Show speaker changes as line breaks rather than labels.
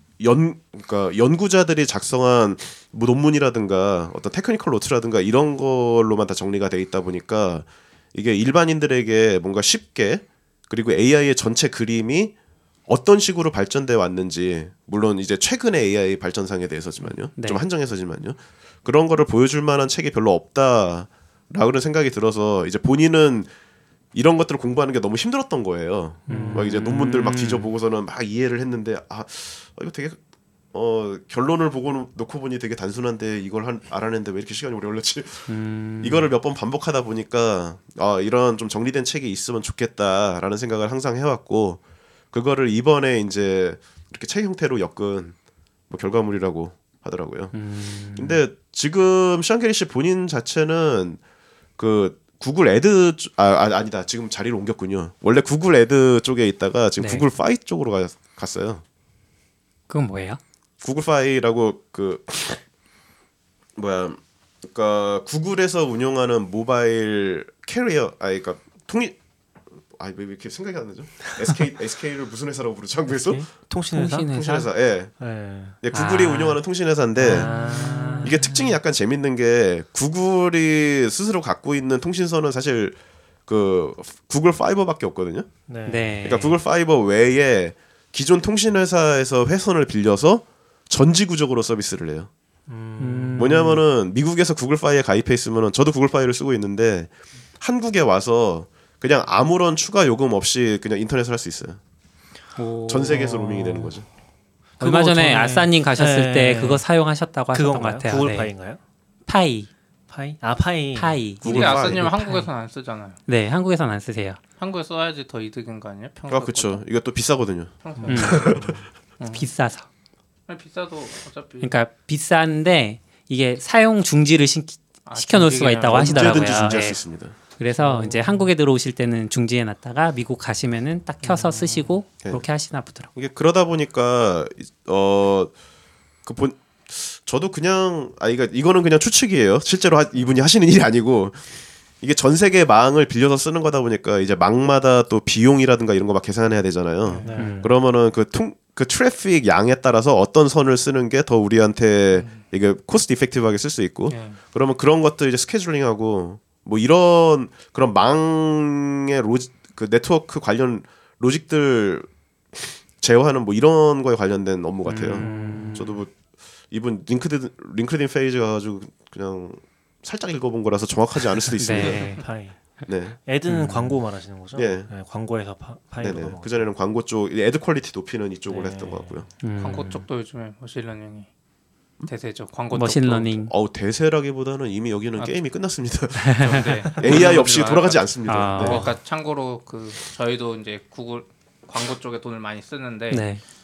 연, 그러니까 연구자들이 작성한 뭐 논문이라든가 어떤 테크니컬 노트라든가 이런 걸로만 다 정리가 돼 있다 보니까 이게 일반인들에게 뭔가 쉽게 그리고 AI의 전체 그림이 어떤 식으로 발전돼 왔는지 물론 이제 최근의 AI 발전상에 대해서지만요.
네.
좀 한정해서지만요. 그런 거를 보여줄 만한 책이 별로 없다 라고는 생각이 들어서 이제 본인은 이런 것들을 공부하는 게 너무 힘들었던 거예요. 막 이제 논문들 막 뒤져보고서는 막 이해를 했는데 아 이거 되게 어 결론을 보고 놓고 보니 되게 단순한데 이걸 한 알아냈는데 왜 이렇게 시간이 오래 걸렸지?
음,
이거를 몇 번 반복하다 보니까 아 이런 좀 정리된 책이 있으면 좋겠다라는 생각을 항상 해왔고 그거를 이번에 이제 이렇게 책 형태로 엮은 뭐 결과물이라고 하더라고요.
음,
근데 지금 샹케리 씨 본인 자체는 그 구글 애드 쪽- 아, 아 아 니다 지금 자리를 옮겼군요. 원래 구글 애드 쪽에 있다가 지금
네.
구글 파이 쪽으로 가, 갔어요.
그건 뭐예요?
구글 파이라고 그 뭐야 그러니까 구글에서 운영하는 모바일 캐리어 아 그러니까 통일 아왜 이렇게 생각이 안 나죠? SK SK를 무슨 회사라고 부르죠 한국에서?
통신회사.
통신회사.
통신회사. 예.
예.
네, 구글이
아.
운영하는 통신회사인데
아,
이게 특징이 약간 재밌는 게 구글이 스스로 갖고 있는 통신선은 사실 그 구글 파이버밖에 없거든요.
네.
네.
그러니까 구글 파이버 외에 기존 통신회사에서 회선을 빌려서 전지구적으로 서비스를 해요.
음,
뭐냐면은 미국에서 구글 파이에 가입해 있으면은 저도 구글 파이를 쓰고 있는데 한국에 와서 그냥 아무런 추가 요금 없이 그냥 인터넷을 할 수 있어요.
오.
전 세계에서 로밍이 되는 거죠.
얼마 전에
전에-
아싸님 가셨을
네.
때 그거 사용하셨다고 하셨던 것? 같아요.
구글
네.
파이인가요?
파이,
파이? 아 파이.
파이.
근데. 아싸님 한국에서는 안 쓰잖아요.
네, 한국에선 안 쓰세요.
한국에 써야지 더 이득인 거 아니에요? 평소
아 그렇죠. 이거 또 비싸거든요.
평소.
음. 비싸서.
아니, 비싸도 어차피
그러니까 비싼데 이게 사용 중지를 시,
아,
시켜놓을 수가 있다고 하시더라고요.
언제든지 중지할
네.
수 있습니다.
그래서 이제 한국에 들어오실 때는 중지해 놨다가 미국 가시면은 딱 켜서 쓰시고
네.
그렇게 하시나 보더라고요.
이게 그러다 보니까 어그 본 저도 그냥 아 이거 이거는 그냥 추측이에요. 실제로 하, 이분이 하시는 일이 아니고 이게 전 세계 망을 빌려서 쓰는 거다 보니까 이제 망마다 또 비용이라든가 이런 거 막 계산해야 되잖아요.
네.
음.
그러면은 그통그 트래픽 양에 따라서 어떤 선을 쓰는 게 더 우리한테 이게 코스트 이펙티브하게 쓸 수 있고
예.
그러면 그런 것들 이제 스케줄링하고 뭐 이런 그런 망의 로지 그 네트워크 관련 로직들 제어하는 뭐 이런 거에 관련된 업무 같아요.
음.
저도 뭐 이분 링크드인 링크드인 페이지 가지고 그냥 살짝 읽어본 거라서 정확하지 않을 수도 있습니다. 네.
네.
파이.
네.
애드는 광고 말하시는 거죠?
예.
네, 광고에서 파, 파이로
네네.
넘어가.
그 전에는 광고 쪽 애드 퀄리티 높이는 이쪽으로
네.
했던 것 같고요.
음.
광고 쪽도 요즘에 머신러닝이 대세죠. 광고
머신러닝.
어우 대세라기보다는 이미 여기는
아,
게임이 끝났습니다.
쪽인데
AI 없이 돌아가지 않습니다.
아.
네.
그러니까 참고로 그 저희도 이제 구글 광고 쪽에 돈을 많이 쓰는데
네.